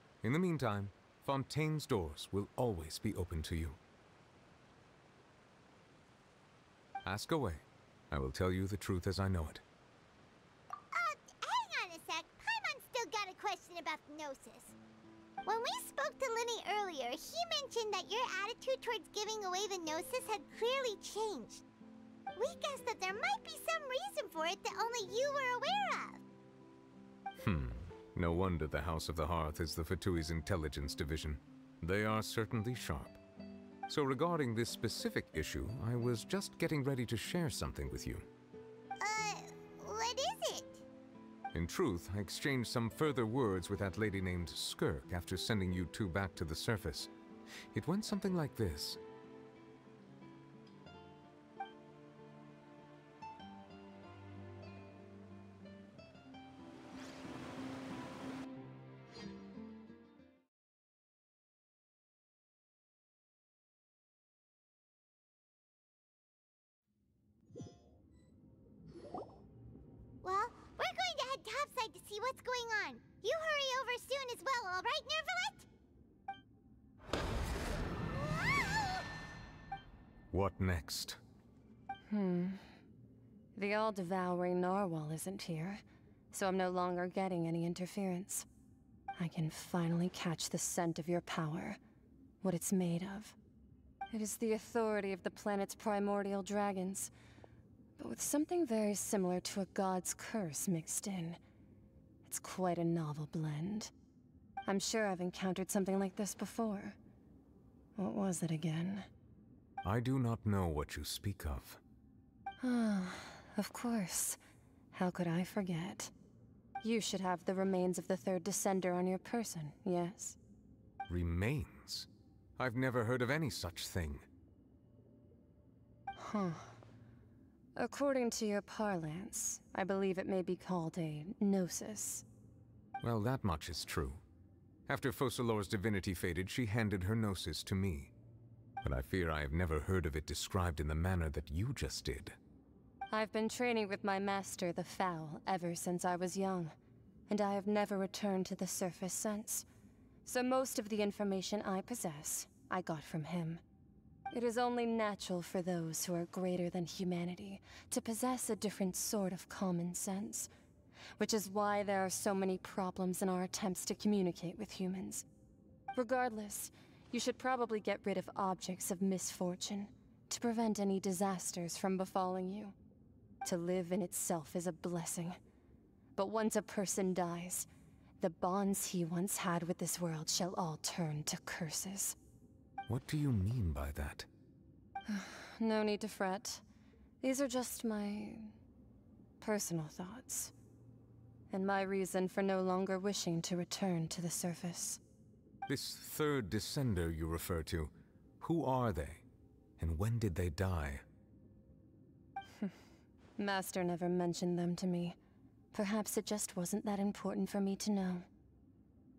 In the meantime, Fontaine's doors will always be open to you. Ask away. I will tell you the truth as I know it. Uh, hang on a sec. Paimon's still got a question about Gnosis. When we spoke to Lyney earlier, he mentioned that your attitude towards giving away the Gnosis had clearly changed. We guessed that there might be some reason for it that only you were aware of. No wonder the House of the Hearth is the Fatui's intelligence division. They are certainly sharp. So regarding this specific issue, I was just getting ready to share something with you. Uh, what is it? In truth, I exchanged some further words with that lady named Skirk after sending you two back to the surface. It went something like this. What next? Hmm. The all-devouring narwhal isn't here, so I'm no longer getting any interference. I can finally catch the scent of your power, what it's made of. It is the authority of the planet's primordial dragons, but with something very similar to a god's curse mixed in. It's quite a novel blend. I'm sure I've encountered something like this before. What was it again? I do not know what you speak of. Ah, of course. How could I forget? You should have the remains of the third descender on your person, yes? Remains? I've never heard of any such thing. Huh. According to your parlance, I believe it may be called a gnosis. Well, that much is true. After Focalor's divinity faded, she handed her gnosis to me. But I fear I have never heard of it described in the manner that you just did. I've been training with my master, the Fowl, ever since I was young, and I have never returned to the surface since. So most of the information I possess, I got from him. It is only natural for those who are greater than humanity to possess a different sort of common sense, which is why there are so many problems in our attempts to communicate with humans. Regardless, you should probably get rid of objects of misfortune to prevent any disasters from befalling you. To live in itself is a blessing. But once a person dies, the bonds he once had with this world shall all turn to curses. What do you mean by that? no need to fret. These are just my personal thoughts. And my reason for no longer wishing to return to the surface. This third descender you refer to, who are they? And when did they die? Master never mentioned them to me. Perhaps it just wasn't that important for me to know.